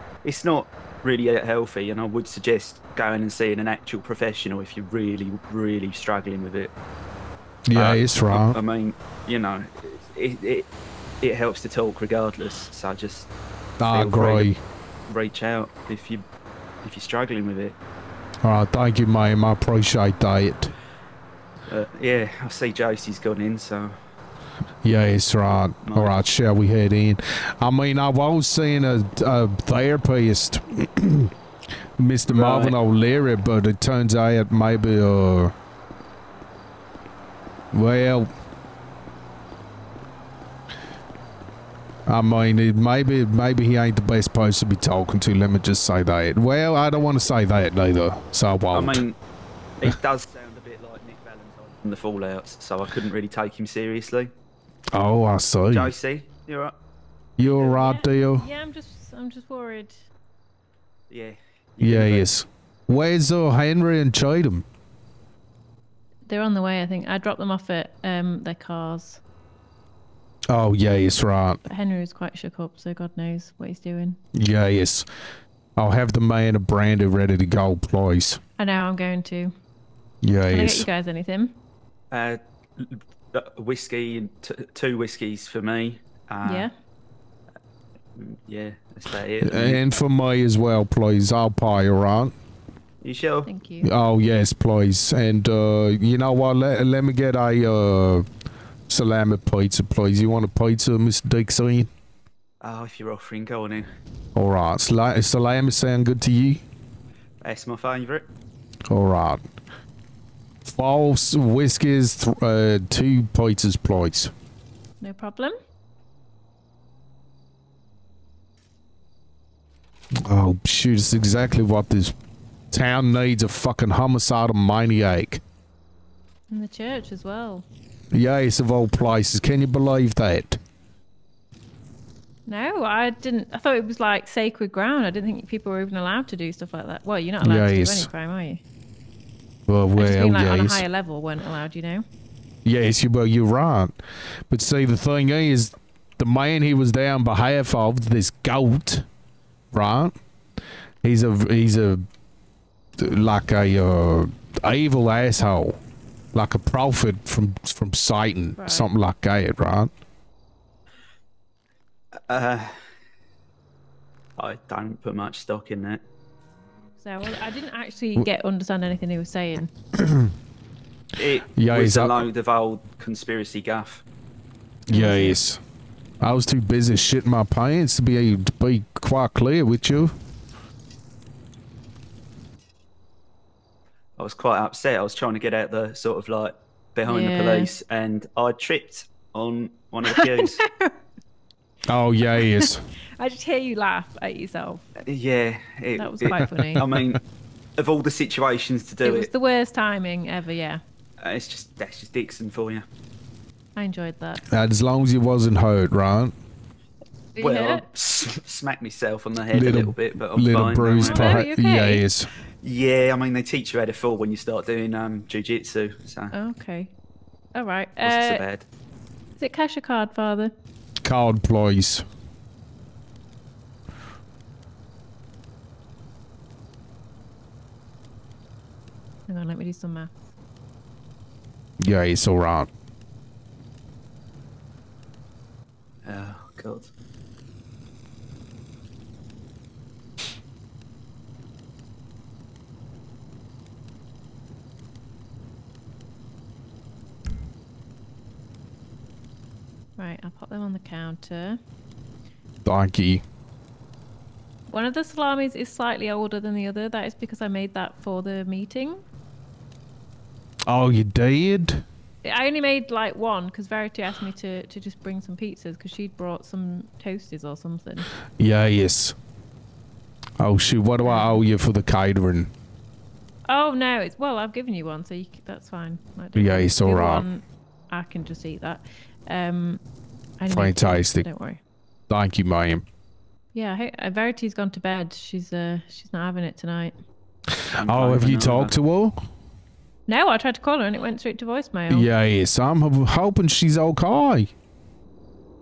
It's not really that healthy, and I would suggest going and seeing an actual professional if you're really, really struggling with it. Yeah, Um, it's right. I mean, you know, it it, it helps to talk regardless. So just feel free I to- Ah, agree. reach out if you if you're struggling with it. All right, thank you, ma'am. I appreciate that. Uh, yeah, I see Josie's gone in, so Yeah, it's right. All Nice. right, shall we head in? I mean, I was seeing a, a therapist, Mr. Marvin O'Leary, but it turns out maybe, uh, well, I mean, it, maybe maybe he ain't the best person to be talking to. Let me just say that. Well, I don't want to say that neither, so I I won't. mean, it does sound a bit like Nick Valentine from the Fallouts, so I couldn't really take him seriously. oh, I see. Josie, you're right. You're right, deal. Yeah, I'm just I'm just worried. Yeah. you Yeah, can do it. yes. Where's uh, Henry and Chatham? They're on the way, I think. I dropped them off at um their cars. Oh, yes, right. But Henry was quite shook up, so God knows what he's doing. Yes. I'll have the man of brandy ready to go, please. I know I'm going to. Can I get Yes. you guys anything? Uh, l- uh, whiskey and t- two whiskeys for me. Uh, yeah. Yeah, that's about it. And for me as well, please. I'll pay, all right? you sure? Thank you. Oh, yes, please. And uh, you know what? Let, let me get a uh, salami pizza, please. You want a pizza, Mr. Dixon? Oh, if you're offering, go on in. All right. Sal- salami sound good to you? That's my favourite. All right. Four s- whiskies, th- uh, two pizzas, please. No problem. Oh, shoot, it's exactly what this town needs a fucking homicidal maniac. And the church as well. Yes, of all places. Can you believe that? No, I didn't. I thought it was like sacred ground. I didn't think people were even allowed to do stuff like that. Well, you're not allowed to do Yes. any crime, are you? Well, I just well, mean like on a yes. higher level weren't allowed, you know. Yes, you, well, you're right. But see, the thing is, the man he was there on behalf of, this goat, right? He's a, he's a, like a, uh, evil asshole. Like a prophet from, from Satan. Right. Something like that, right? Uh, I don't put much stock in that. So well, I didn't actually get understand anything he was saying. It Yeah, was he's a up- load of old conspiracy guff. Yes. I was too busy shitting my pants to be able to be quite clear with you. I was quite upset. I was trying to get out the sort of like behind Yeah. the police, and I tripped on one of the queues. Oh yes. I just hear you laugh at yourself. yeah, it, That was it- quite funny. I mean, of all the situations to It do was it, the worst timing ever. Yeah, uh, it's just that's just Dixon for you. I enjoyed that. as long as you wasn't hurt, right? Were you Well, I hurt? s- smacked myself on the head Little- a little bit, but I'm Little fine. bruise, now, Oh, mate. no, perhaps. you're okay. Yes. Yeah, I mean they teach you how to fall when you start doing um jujitsu, so it okay. All right. wasn't so Uh, bad. is it cash or card, Father? Card, please. Hang on, let me do some math. Yeah, it's all right. Oh god. Right, I'll pop them on the counter. Thank you. One of the salamis is slightly older than the other. That is because I made that for the meeting. Oh, you did? I only made like one because Verity asked me to, to just bring some pizzas because she'd brought some toasties or something. Yes. Oh shoot! What do I owe you for the catering? Oh no, it's well I've given you one, so you, c- that's fine. Like, Yeah, it's the all other right. one, I can just eat that. Um, I only made two, Fantastic. Don't worry. Thank you, ma'am. Yeah, I hope- uh, Verity's gone to bed. She's uh she's not having it tonight. I'm Oh, have craving you either. talked to her? No, I tried to call her and it went straight to voicemail. Yes, I'm h- hoping she's okay. I